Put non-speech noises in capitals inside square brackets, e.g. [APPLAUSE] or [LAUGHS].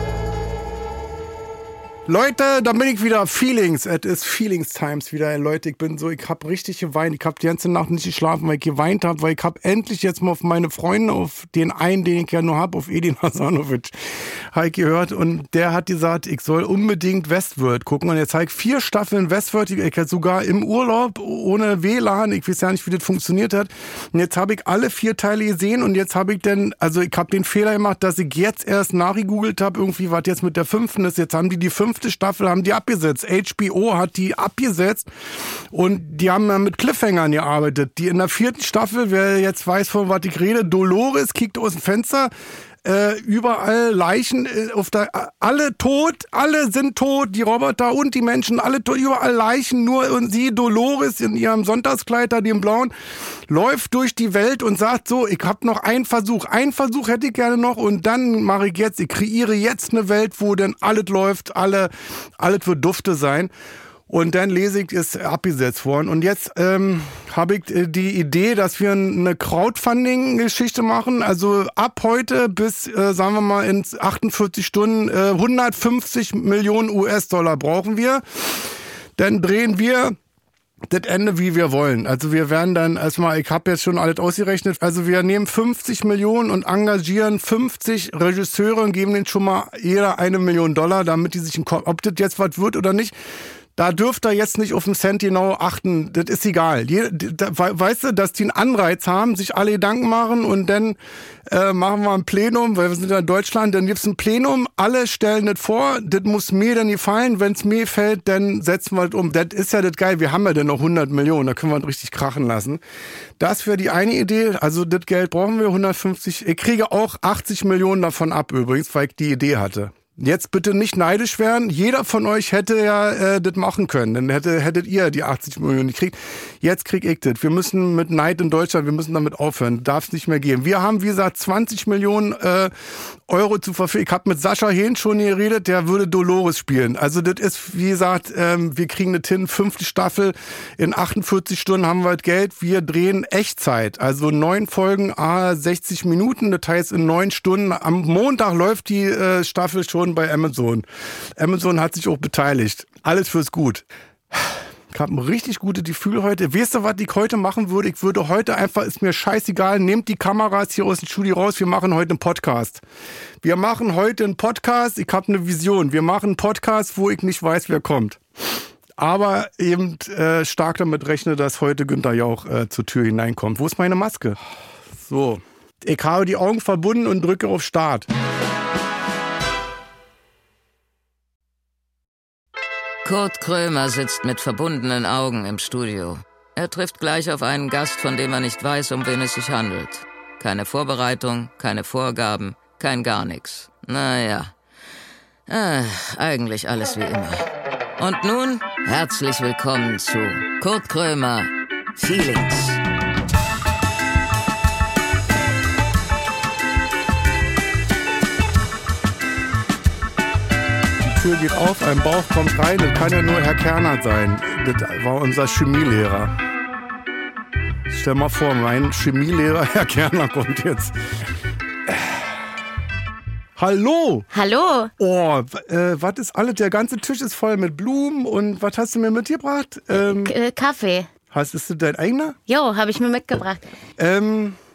Leute, da bin ich wieder. Feelings. Es ist Feelings Times wieder, Leute. Ich bin so, ich hab richtig geweint. Ich hab die ganze Nacht nicht geschlafen, weil ich geweint hab, weil ich hab endlich jetzt mal auf meine Freunde, auf den einen, den ich ja nur hab, auf Edin [LAUGHS] Hasanovic, hab ich gehört. Und der hat gesagt, ich soll unbedingt Westworld gucken. Und jetzt hab ich vier Staffeln Westworld. Ich ich hab sogar im Urlaub, ohne WLAN. Ich weiß ja nicht, wie das funktioniert hat. Und jetzt hab ich alle vier Teile gesehen. Und jetzt hab ich dann, also ich hab den Fehler gemacht, dass ich jetzt erst nachgegoogelt hab, irgendwie, was jetzt mit der fünften ist. Jetzt haben die die fünfte fünfte Staffel haben die abgesetzt. HBO hat die abgesetzt und die haben dann mit Cliffhangern gearbeitet. Die in der vierten Staffel, wer jetzt weiß, von was ich rede, Dolores kickt aus dem Fenster. Äh, überall Leichen, äh, auf der, alle tot, alle sind tot, die Roboter und die Menschen, alle tot, überall Leichen, nur und sie, Dolores in ihrem Sonntagskleid, da dem blauen, läuft durch die Welt und sagt so, ich habe noch einen Versuch, einen Versuch hätte ich gerne noch und dann mache ich jetzt, ich kreiere jetzt eine Welt, wo dann alles läuft, alle, alles wird dufte sein. Und dann lese ich, ist abgesetzt worden. Und jetzt ähm, habe ich die Idee, dass wir eine Crowdfunding-Geschichte machen. Also ab heute bis, äh, sagen wir mal, in 48 Stunden äh, 150 Millionen US-Dollar brauchen wir. Dann drehen wir das Ende, wie wir wollen. Also wir werden dann erstmal, ich habe jetzt schon alles ausgerechnet, also wir nehmen 50 Millionen und engagieren 50 Regisseure und geben denen schon mal jeder eine Million Dollar, damit die sich im Kopf, ob das jetzt was wird oder nicht, da dürft ihr jetzt nicht auf den Cent genau achten. Das ist egal. Je, da, weißt du, dass die einen Anreiz haben, sich alle Gedanken machen und dann äh, machen wir ein Plenum, weil wir sind ja in Deutschland, dann gibt's ein Plenum, alle stellen das vor, das muss mir dann gefallen, wenn's mir fällt, dann setzen wir das um. Das ist ja das geil, wir haben ja dann noch 100 Millionen, da können wir das richtig krachen lassen. Das wäre die eine Idee, also das Geld brauchen wir, 150, ich kriege auch 80 Millionen davon ab übrigens, weil ich die Idee hatte. Jetzt bitte nicht neidisch werden. Jeder von euch hätte ja äh, das machen können. Dann hätte, hättet ihr die 80 Millionen gekriegt. Jetzt krieg ich das. Wir müssen mit Neid in Deutschland, wir müssen damit aufhören. Darf es nicht mehr geben. Wir haben, wie gesagt, 20 Millionen äh, Euro zu verfügen. Ich habe mit Sascha Hehn schon geredet, der würde Dolores spielen. Also das ist, wie gesagt, ähm, wir kriegen das hin. Fünfte Staffel. In 48 Stunden haben wir das Geld. Wir drehen Echtzeit. Also neun Folgen, ah, 60 Minuten. Das heißt, in neun Stunden. Am Montag läuft die äh, Staffel schon bei Amazon. Amazon hat sich auch beteiligt. Alles fürs Gut. Ich habe ein richtig gutes Gefühl heute. Weißt du, was ich heute machen würde? Ich würde heute einfach, ist mir scheißegal, nehmt die Kameras hier aus dem Studio raus, wir machen heute einen Podcast. Wir machen heute einen Podcast, ich habe eine Vision. Wir machen einen Podcast, wo ich nicht weiß, wer kommt. Aber eben äh, stark damit rechne, dass heute Günther Jauch äh, zur Tür hineinkommt. Wo ist meine Maske? So. Ich habe die Augen verbunden und drücke auf Start. Kurt Krömer sitzt mit verbundenen Augen im Studio. Er trifft gleich auf einen Gast, von dem er nicht weiß, um wen es sich handelt. Keine Vorbereitung, keine Vorgaben, kein gar nichts. Naja, äh, eigentlich alles wie immer. Und nun herzlich willkommen zu Kurt Krömer Feelings. Tür geht auf, ein Bauch kommt rein. Das kann ja nur Herr Kerner sein. Das war unser Chemielehrer. Stell mal vor, mein Chemielehrer [LAUGHS] Herr Kerner kommt jetzt. Hallo! Hallo! Oh, äh, was ist alles? Der ganze Tisch ist voll mit Blumen und was hast du mir mitgebracht? Ähm, K äh, Kaffee. hast, ist das dein eigener? Jo, habe ich mir mitgebracht. Ähm,